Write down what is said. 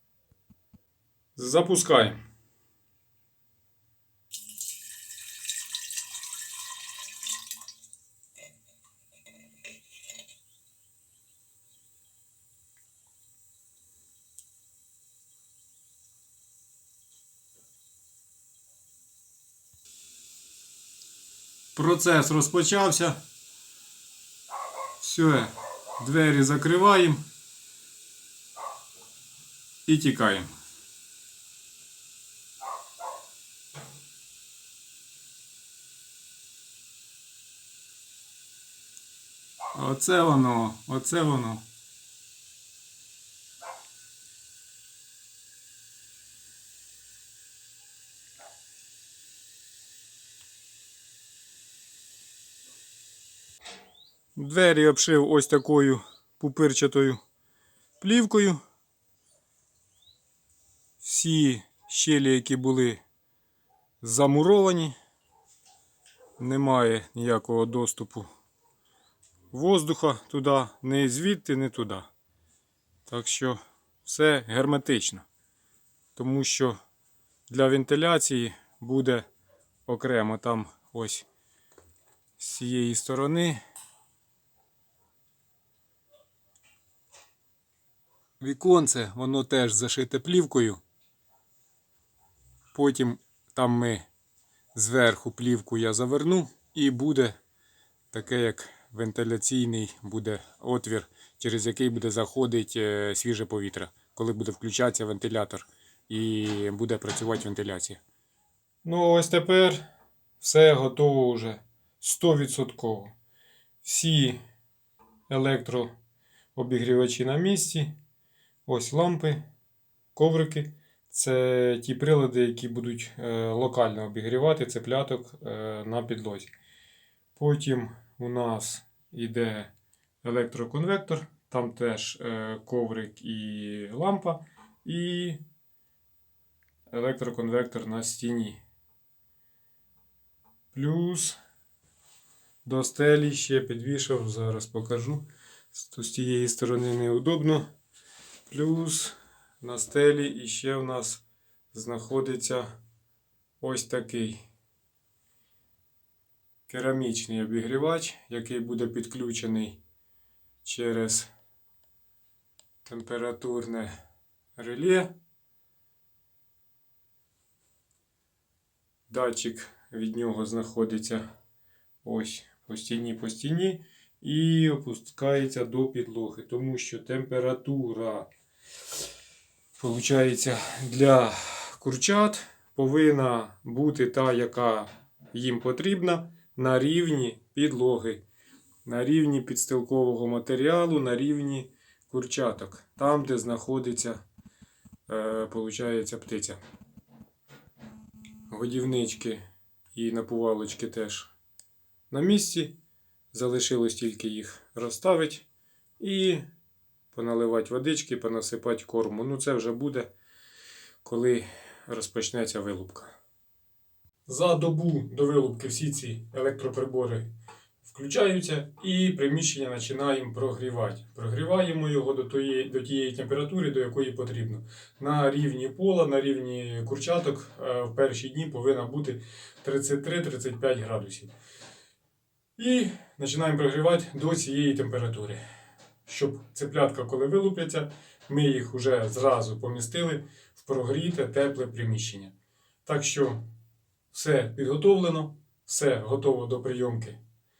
Запускаємо. Процес розпочався. Все, двері закриваємо і тікаємо. Оце воно, оце воно. Двері обшив ось такою пупирчатою плівкою. Всі щелі, які були замуровані, немає ніякого доступу воздуха туди, не звідти, не туди. Так що все герметично. Тому що для вентиляції буде окремо там ось з цієї сторони. Віконце, воно теж зашите плівкою. Потім там ми зверху плівку я заверну і буде таке як вентиляційний буде отвір, через який буде заходити е, свіже повітря, коли буде включатися вентилятор і буде працювати вентиляція. Ну, ось тепер все готово вже 100%. Всі електрообігрівачі на місці. Ось лампи, коврики. Це ті прилади, які будуть е, локально обігрівати цепляток е, на підлозі. Потім у нас йде електроконвектор, там теж е, коврик і лампа, і електроконвектор на стіні. Плюс до стелі ще підвішав, зараз покажу. З тієї сторони неудобно. Плюс на стелі іще в нас знаходиться ось такий керамічний обігрівач, який буде підключений через температурне реле. Датчик від нього знаходиться ось по стіні по стіні і опускається до підлоги, тому що температура Получається, для курчат повинна бути та, яка їм потрібна на рівні підлоги, на рівні підстилкового матеріалу, на рівні курчаток, там, де знаходиться е, получається, птиця. Годівнички і напувалочки теж на місці. Залишилось тільки їх розставити і поналивати водички, понасипати корму. Ну це вже буде, коли розпочнеться вилупка. За добу до вилупки всі ці електроприбори включаються і приміщення починаємо прогрівати. Прогріваємо його до, тої, до тієї температури, до якої потрібно. На рівні пола, на рівні курчаток е, в перші дні повинна бути 33-35 градусів. І починаємо прогрівати до цієї температури. Щоб цеплятка, коли вилупляться, ми їх вже зразу помістили в прогріте тепле приміщення. Так що все підготовлено, все готово до прийомки